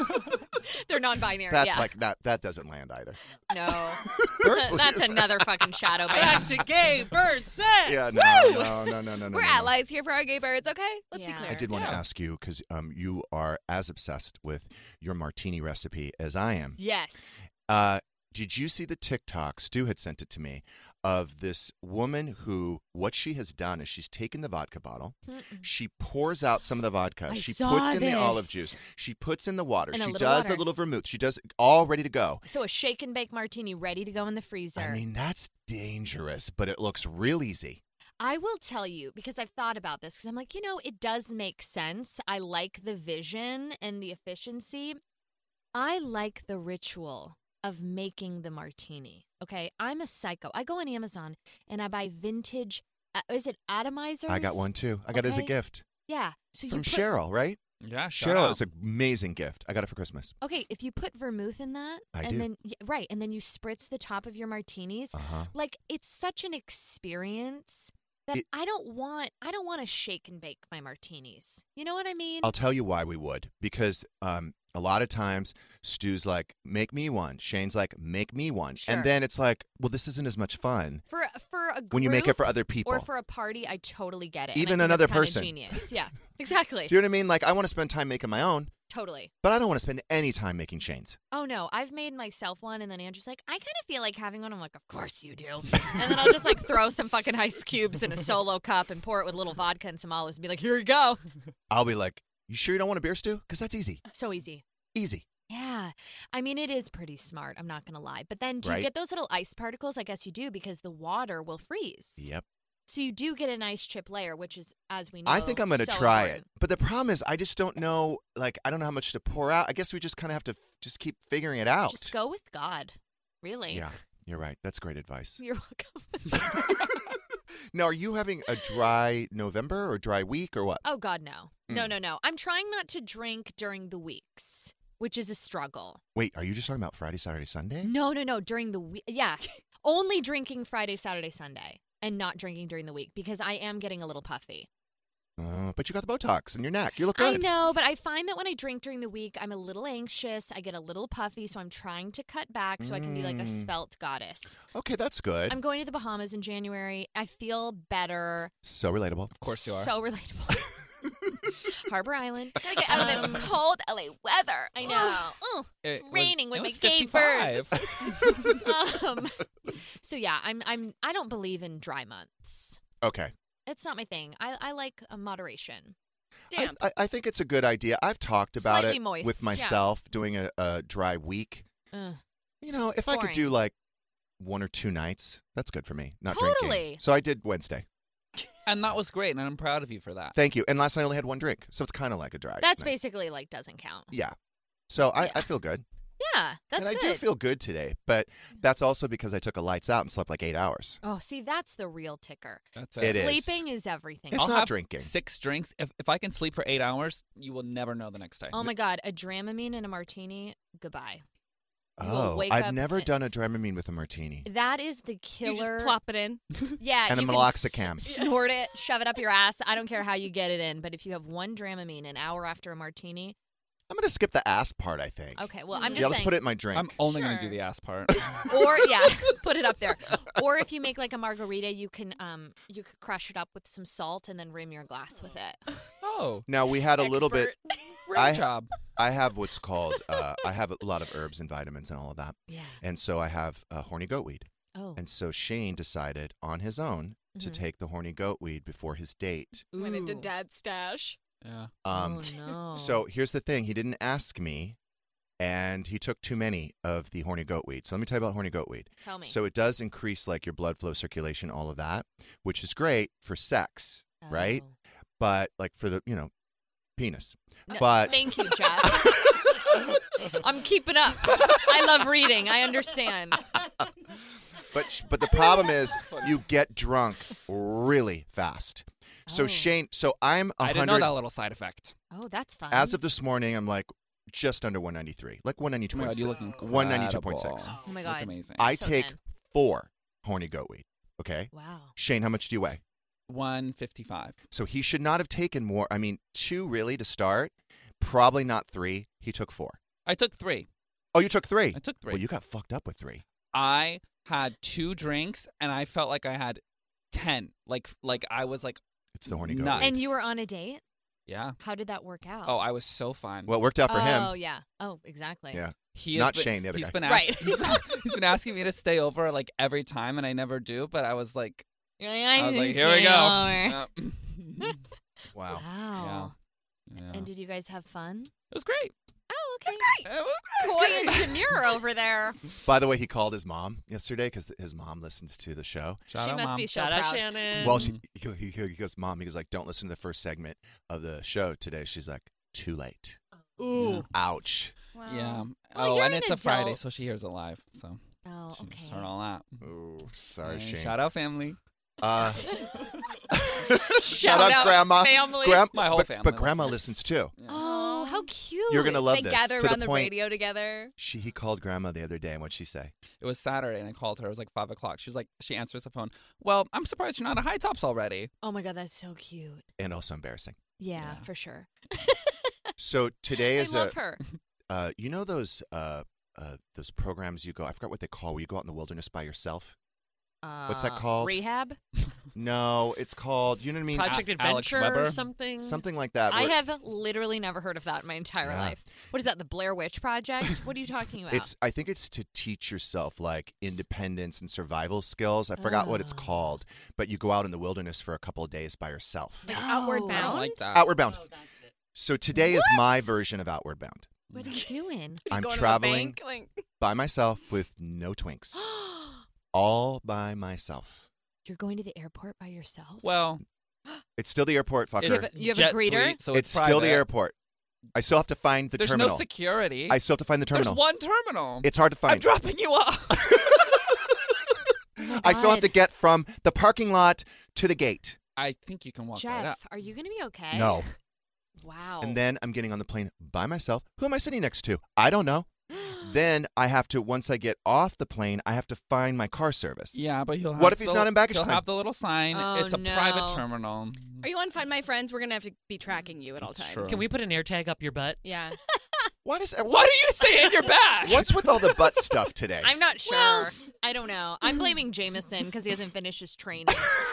they're non-binary. That's yeah. like that. That doesn't land either. no. that's, a- that's Please. another fucking shadow ban. Back to gay bird sex. Yeah, no, no, no, no, no, no. We're no. allies here for our gay birds, okay? Let's Yeah. be clear. I did want to Yeah. ask you because um, you are as obsessed with your martini recipe as I am. Yes. Uh, did you see the TikTok? Stu had sent it to me of this woman who, what she has done is she's taken the vodka bottle, she pours out some of the vodka, Mm-hmm. I she saw puts in the olive this. juice, she puts in the water, And a she little does a water. little vermouth, she does all ready to go. So a shake and bake martini ready to go in the freezer. I mean, that's dangerous, but it looks real easy. I will tell you because I've thought about this because I'm like, you know, it does make sense. I like the vision and the efficiency. I like the ritual of making the martini. Okay. I'm a psycho. I go on Amazon and I buy vintage, uh, is it atomizers? I got one too. I got it as a Okay. gift Yeah. So you from put, Cheryl, right? Yeah, shut Cheryl, up. it's an amazing gift. I got it for Christmas. Okay. If you put vermouth in that, I and do. then, y- right. And then you spritz the top of your martinis. Uh huh. Like it's such an experience. That It- I don't want. I don't want to shake and bake my martinis. You know what I mean? I'll tell you why we would because um, a lot of times Stu's like, make me one. Shane's like, make me one. Sure. And then it's like, well, this isn't as much fun for for a group when you make it for other people. or for a party. I totally get it. and I Even think another it's kinda person. Genius. Yeah, exactly. Do you know what I mean? Like, I want to spend time making my own, totally. but I don't want to spend any time making Shane's. Oh no, I've made myself one, and then Andrew's like, I kind of feel like having one. I'm like, of course you do. and then I'll just like throw some fucking ice cubes in a solo cup and pour it with a little vodka and some olives and be like, here you go. I'll be like, you sure you don't want a beer, Stu? Because that's easy. So easy. Easy. Yeah. I mean, it is pretty smart. I'm not going to lie. But then do Right. you get those little ice particles? I guess you do because the water will freeze. Yep. So you do get an ice chip layer, which is, as we know, I think I'm going to so try important. it. But the problem is, I just don't know, like, I don't know how much to pour out. I guess we just kind of have to f- just keep figuring it out. Just go with God. Really? Yeah, you're right. That's great advice. You're welcome. now, are you having a dry November or dry week or what? oh God, no. No, Mm. no, no. I'm trying not to drink during the weeks, which is a struggle. Wait, are you just talking about Friday, Saturday, Sunday? No, no, no. During the week. Yeah. Only drinking Friday, Saturday, Sunday and not drinking during the week because I am getting a little puffy. Uh, but you got the Botox in your neck. You look I good. know, but I find that when I drink during the week, I'm a little anxious. I get a little puffy, so I'm trying to cut back so I can be like a Mm. svelte goddess. Okay, that's good. I'm going to the Bahamas in January. I feel better. so relatable. Of course you are. So relatable. Harbor Island. Gotta get out of this cold LA weather. I know. Ugh. Um, oh. It It's raining was, with it my was gay 55. um, so yeah, I'm I'm I don't believe in dry months. Okay. It's not my thing. I, I like uh, I- moderation. Damn. I, I, think it's a good idea. I've talked about Slightly it moist, with yeah. myself doing a, a dry week. Ugh. You know, if I could Boring. do like one or two nights, that's good for me. Not Totally. drinking. So I did Wednesday. and that was great, and I'm proud of you for that. Thank you. And last night I only had one drink, so it's kind of like a dry. That's night. basically like doesn't count. Yeah. So I, Yeah. I feel good. Yeah, that's and I good. do feel good today, but that's also because I took a lights out and slept like eight hours. oh, see, that's the real ticker. That's It is. Sleeping is, everything. It's I'll not have drinking. Six drinks. If, if I can sleep for eight hours, you will never know the next day. oh my god, a Dramamine and a martini. Goodbye. You will Oh, wake I've up never and- done a Dramamine with a martini. That is the You killer. just plop it in. Yeah, And a you can meloxicam. s- snort it, shove it up your ass. I don't care how you get it in, but if you have one Dramamine an hour after a martini, I'm gonna skip the ass part. I think. okay. Well, I'm just Yeah, yeah, saying. let's put it in my drink. I'm only going to do Sure. the ass part. or yeah, put it up there. Or if you make like a margarita, you can um you could crush it up with some salt and then rim your glass with it. oh, now we had a little bit. great I- job. I have what's called. Uh, I have a lot of herbs and vitamins and all of that, Yeah. and so I have uh, horny goat weed. Oh. And so Shane decided on his own to Mhm. take the horny goat weed before his date. Went into Ooh. dad's stash. Yeah. Um, oh no. So here's the thing: he didn't ask me and he took too many of the horny goat weed. So let me tell you about horny goat weed. Tell me. So it does increase like your blood flow circulation, all of that, which is great for sex, right? But like for the you know, penis. Oh. No, but thank you, Chad. I'm keeping up. I love reading. I understand. But but the problem is you get drunk really fast. So Shane, so I'm I 100 didn't know that little side effect. Oh, that's Um, fun. As of this morning, I'm like just under 193, like Oh my God, you look 192.6. 192.6 incredible. Oh my God. amazing. I So take thin. four horny goat weed. Okay. Wow. Shane, how much do you weigh? 155. So he should not have taken more. I mean, two really to start. Probably not three. He took four. I took three. Oh, you took three. I took three. Well, you got fucked up with three. I had two drinks and I felt like I had 10. Like like I was like It's the horny goat. Nuts. And you were on a date? yeah. How did that work out? Oh, I was so fine. Well, it worked out for him. Oh, yeah. Oh, exactly. Yeah. He has not been- Shane, the other he's guy. Been Right. ask- he's been- he's been asking me to stay over like every time, and I never do. But I was like, Yeah, I was didn't like, here we say go. no Yeah. Wow. Wow. Yeah. And did you guys have fun? It was great. Oh, okay. It was Coy and demure over there. By the way, he called his mom yesterday because his mom listens to the show. Shout she out, must Mom. be so Shout out proud. Shannon. Well, she, he, he, he goes, Mom, he goes, like, don't listen to the first segment of the show today. She's like, too late. Oh, Ooh. Ouch. Yeah. Well, oh, you're and an it's a Friday, adult. so she hears it live. So Oh, she okay. heard all that. Oh, sorry, And Shane. Shout out, family. Uh, Shout out, Grandma. family. Gram- My whole but, family But Grandma listens listens. too. Oh, how cute. You're going to love they this. gather to around the the, point, radio together. She, he called Grandma the other day, and what'd she say? It was Saturday, and I called her. It was like five o'clock. She was like, she answers the phone. Well, I'm surprised you're not at high tops already. Oh my god, that's so cute. And also embarrassing. Yeah, Yeah. for sure. So today I is love a, her. uh, you know those uh, uh, those programs you go. I forgot what they call. Where you go out in the wilderness by yourself. What's that Uh, called? Rehab. No, it's called. You know what I mean? Project A- Alex Adventure or Weber? something. Something like that. I where- have literally never heard of that in my entire Yeah. life. What is that? The Blair Witch Project? what are you talking about? It's. I think it's to teach yourself like independence and survival skills. I forgot what it's Oh. called, but you go out in the wilderness for a couple of days by yourself. Like outward No. I don't bound. like that. Outward Bound. Oh, that's it. So today is my version of Outward Bound. what are you doing? I'm Going to the traveling bank, like- by myself with no twinks. All by myself. You're going to the airport by yourself? Well, It's still the airport, fucker. it's You have a- you have a jet greeter? suite, so it's it's, still the private. airport. I still have to find the There's terminal. no security. I still have to find the terminal. There's one terminal. It's hard to I'm find. dropping you off. I still have to Oh God. get from the parking lot to the gate. I think you can walk Jeff, that up. are you going to be okay? No. Wow. And then I'm getting on the plane by myself. Who am I sitting next to? I don't know. then I have to once I get off the plane, I have to find my car service. Yeah, but he'll. What Have if the, he's not in baggage He'll claim? have the little sign. Oh, it's a private no. terminal. Mm. Are you on Find My Friends? We're gonna have to be tracking you at all That's times. true. Can we put an air tag up your butt? Yeah. Why does What are you saying? You're back. What's with all the butt stuff today? I'm not sure. I don't know. I'm blaming Jameson because he hasn't finished his training.